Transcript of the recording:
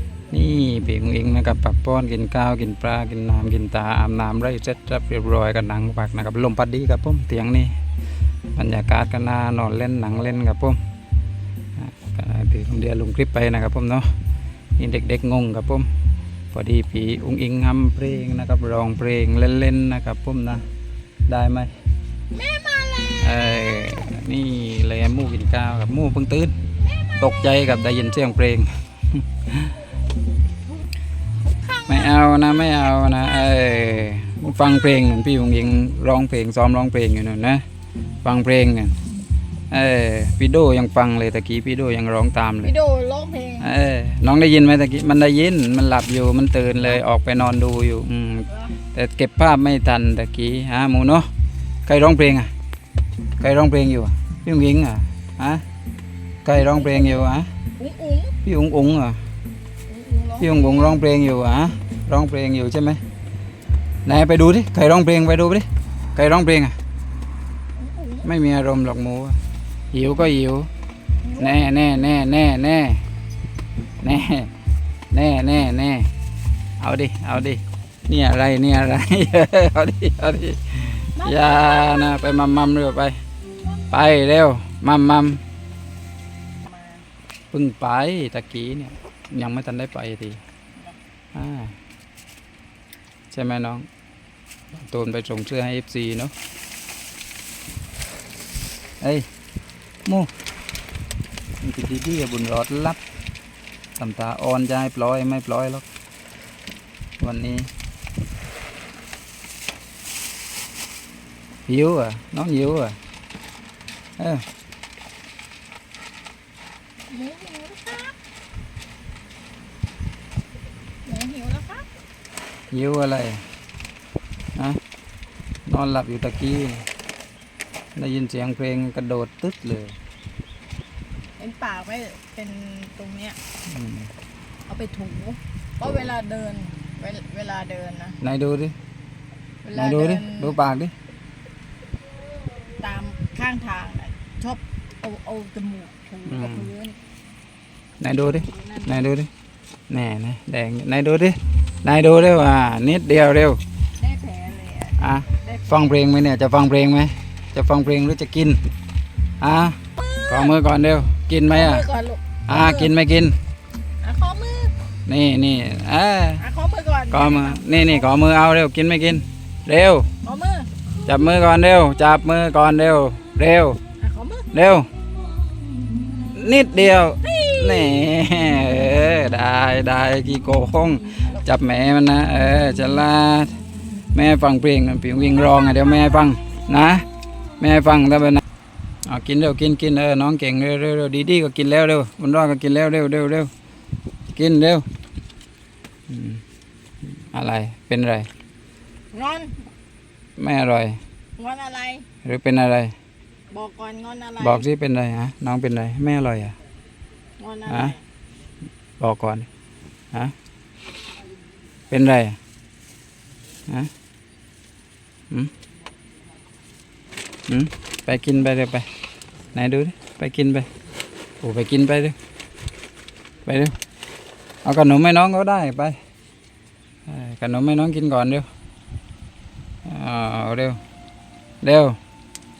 นี่เปียงอุงอิงนะครับปักป้อนกินข้าวกินปลากินน้ำกินตาอาบน้ำไร่เสร็จรับเรียบร้อยกันหนังปักนะครับลมพัดดีครับผมเตียงนี่บรรยากาศกันนานอนเล่นหนังเล่นครับผมอะก็ถือโรงเรียนลงคลิปไปนะครับผมเนาะนี่เด็กๆงงครับผมพอดีปีอุงอิงทำเพลงนะครับร้องเพลงเล่นๆนะครับผมนะได้ไหมเออนี่เล ยหมู่กินข้าวกับหมู่เพิ่งตื่นตกใจกับได้ยินเสียงเพลง ไม่เอานะไม่เอานะ เออฟังเพลงนั่นพี่วงยิงร้องเพลงซ้อมร้องเพลงอยู่นั่นนะ ฟังเพลงน่ะเออพี่โดยังฟังเลยตะกี้พี่โดยังร้องตามเลยวิดีโอร้องเพลงเออน้องได้ยินไหมตะกี้มันได้ยินมันหลับอยู่มันตื่นเลยออกไปนอนดูอยู่อืมแต่เก็บภาพไม่ทันตะกี้ฮะหมูเนาะใครร้องเพลงอะ ใครร้องเพลงอยู่อะพี่อุ๋งอิงอะฮะใครร้องเพลงอยู่อะอุ้งอุ้งพี่อุ๋งอุ๋งอะพี่อุ๋งอุ๋งร้องเพลงอยู่อะร้องเพลงอยู่ใช่ไหมไหนไปดูดิใครร้องเพลงไปดูดิใครร้องเพลงอะไม่มีอารมณ์หรอกหมูหิวก็หิวแน่แน่แน่แน่แน่แน่แน่แน่แน่เอาดิเอาดินี่อะไรนี่อะไรเอาดิเอาดิ อย่านะไปมัมมัมเร็วไป ไปเร็วมัมมัมเพิ่งไปตะกี้เนี่ย ยังไม่ทันได้ไปทีอ่าใช่ไหมน้องตูนไปส่งเสื้อให้เอฟซีเนาะเอ้ยมูมันคือดีดีๆบบุญรอดลับทำตาอ่อนใจปล่อยไม่ปล่อยหรอกวันนี้ หิวอะ น้องหิวอะ เออหมูหิวแล้วครับหมูหิวแล้วครับหิวอะไรนะนอนหลับอยู่ตะกี้ ได้ยินเสียงเพลงกระโดดตึ๊ดเลย เป็นปากไว้เป็นตรงเนี้ย อืมเอาไปถูเพราะเวลาเดิน เวลเวลาเดินนะ ไหนดูดิ เวไหนลาดูเดิดิ นดูปากดิตาม ข้างทางน่ะชอบเอาเอาจมูกถูกับพื้นไหนดูดินั่นไหนดูดิแน่นะแดงไหนดูดิไหนดูดิว่านิดเดียวเร็วได้แผลเลยอะอะได้ฟังเพลงไหมเนี่ยจะฟังเพลงไหมจะฟังเพลงหรือจะกินอะขอมือก่อนเร็วกินไหมขออะมือก่อนลูกอะกินไม่กินอะขอมือนี่นี่เอะอะขอมือก่อนขอมือนี่นี่ขอมือเอาเร็วกินไม่กิน เร็วขอมือจับมือก่อนเร็วจับมือก่อนเร็ว เร็ว อะขอมือเร็ว นิดเดียวนี่เออได้ได้กี่โกงจับแม่มันนะเออจะลาดแม่ฟังเพลงมันเพลงวิ่งร้องอะเดี๋ยวแม่ฟังนะ แม่ฟังถ้าเป็นนะเอากินเร็วกินกินเออน้องเก่งเร็วเร็วเร็วดีดีก็กินแล้วเร็วบุญรอดก็กินแล้วเร็วเร็วเร็วกินเร็วอืมอะไรเป็นอะไรงอนไม่อร่อย งอนอะไร หรือเป็นอะไร บอกก่อนงอนอะไรบอกสิเป็นอะไรฮะน้องเป็นอะไรไม่อร่อยอะงอนอะไรฮะบอกก่อนฮะเป็นไรอะฮะอืมอืมไปกินไปเร็วไปไหนดูดิไปกินไปโอ้ไปกินไปเร็วไปเร็วเอาขนมให้น้องก็ได้ไปเออขนมให้น้องกินก่อนเร็วเอาเร็วเร็ว